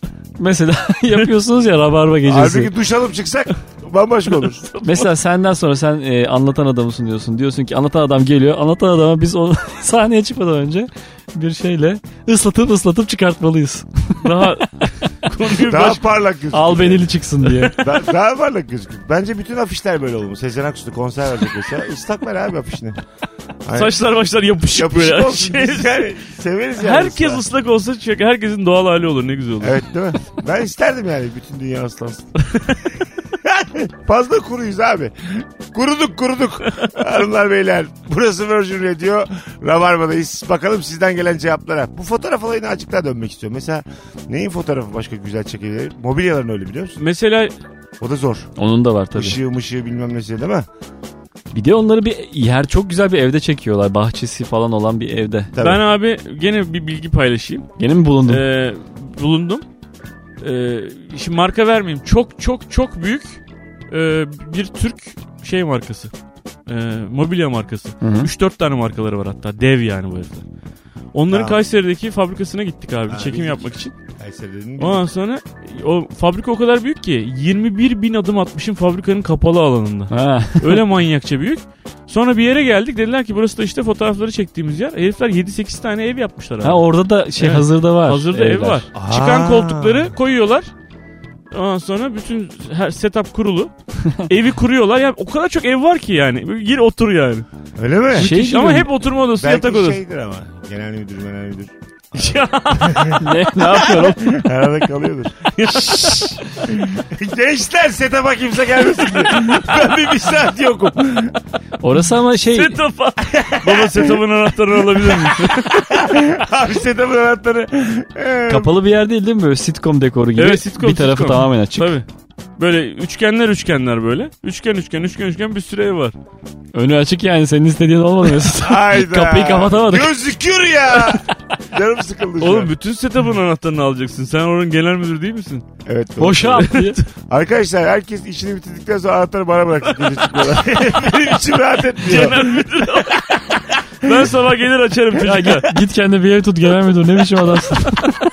Mesela yapıyorsunuz ya rabarba gecesi. Halbuki duş alıp çıksak bambaşka olur. Mesela senden sonra sen e, anlatan adamısın diyorsun. Diyorsun ki anlatan adam geliyor. Anlatan adama biz o sahneye çıkmadan önce bir şeyle ıslatıp ıslatıp çıkartmalıyız. Daha konuyu Daha baş... parlak gözükür. Al benili çıksın diye. Da- daha parlak gözükür. Bence bütün afişler böyle olmalı. Sezen Aksu'da konser verecek mesela. Islak ver abi afişini. Saçlar başlar yapışık, Yapışık böyle. olsun. Şey- Biz yani severiz yani. herkes ıslak. ıslak olsa çünkü herkesin doğal hali olur ne güzel olur. Evet değil mi? Ben isterdim yani bütün dünya ıslansın. Fazla kuruyuz abi. Kuruduk kuruduk. Hanımlar beyler burası Virgin Radio. Rabarba'dayız. Bakalım sizden gelen cevaplara. Bu fotoğraf olayına açıkta dönmek istiyorum. Mesela neyin fotoğrafı başka güzel çekilir? Mobilyaların öyle biliyor musun? Mesela O da zor. Onun da var tabii. Işığı mışığı bilmem nesi değil mi? Bir de onları bir yer çok güzel bir evde çekiyorlar. Bahçesi falan olan bir evde. Tabii. ben abi gene bir bilgi paylaşayım. Gene mi bulundun? Ee, bulundum. Ee, şimdi marka vermeyeyim. Çok çok çok büyük e, bir Türk şey markası. Ee, mobilya markası. Hı hı. 3-4 tane markaları var hatta. Dev yani bu herifler. Onların Ha. Kayseri'deki fabrikasına gittik abi Ha, çekim bildik. yapmak için. Kayseri dedin değil mi? Ondan sonra o fabrika o kadar büyük ki 21 bin adım atmışım fabrikanın kapalı alanında. Ha. Öyle manyakça büyük. Sonra bir yere geldik dediler ki burası da işte fotoğrafları çektiğimiz yer. Herifler 7-8 tane ev yapmışlar abi. ha orada da şey Evet. hazırda var. Hazırda ev evler. var. Aa. Çıkan koltukları koyuyorlar. Ondan sonra bütün her setup kurulu. Evi kuruyorlar. Ya o kadar çok ev var ki yani. Böyle Gir otur yani. Öyle mi? Şey gibi, Ama hep oturma odası, Belki yatak odası. şeydir ama. Genel müdür, genel müdür. Ya, ne, ne yapıyorum? Arada kalıyordur. Gençler setup'a kimse gelmesin diye. Ben bir, bir saat yokum. Orası ama şey setup'a. Baba setup'ın anahtarını alabilir miyim? Abi setup'ın anahtarı. Ee, kapalı bir yer değil değil mi? Böyle sitcom dekoru gibi. Evet sitcom. bir tarafı sitcom. tamamen açık. Tabii. Böyle üçgenler üçgenler böyle. Üçgen üçgen üçgen üçgen bir sürü ev var. Önü açık yani senin istediğin olmadı Mesut. Hayda. Kapıyı kapatamadık. Gözükür ya. Canım sıkıldı şu Oğlum an. bütün setup'ın anahtarını alacaksın. Sen oranın genel müdürü değil misin? Evet, doğru. Boşa at diye. Arkadaşlar herkes işini bitirdikten sonra anahtarı bana bıraktı. Gece çıkıyorlar. Benim içim rahat etmiyor. Ben sabah gelir açarım Ya çocuklar. git, git kendine bir ev tut genel müdür ne biçim adamsın.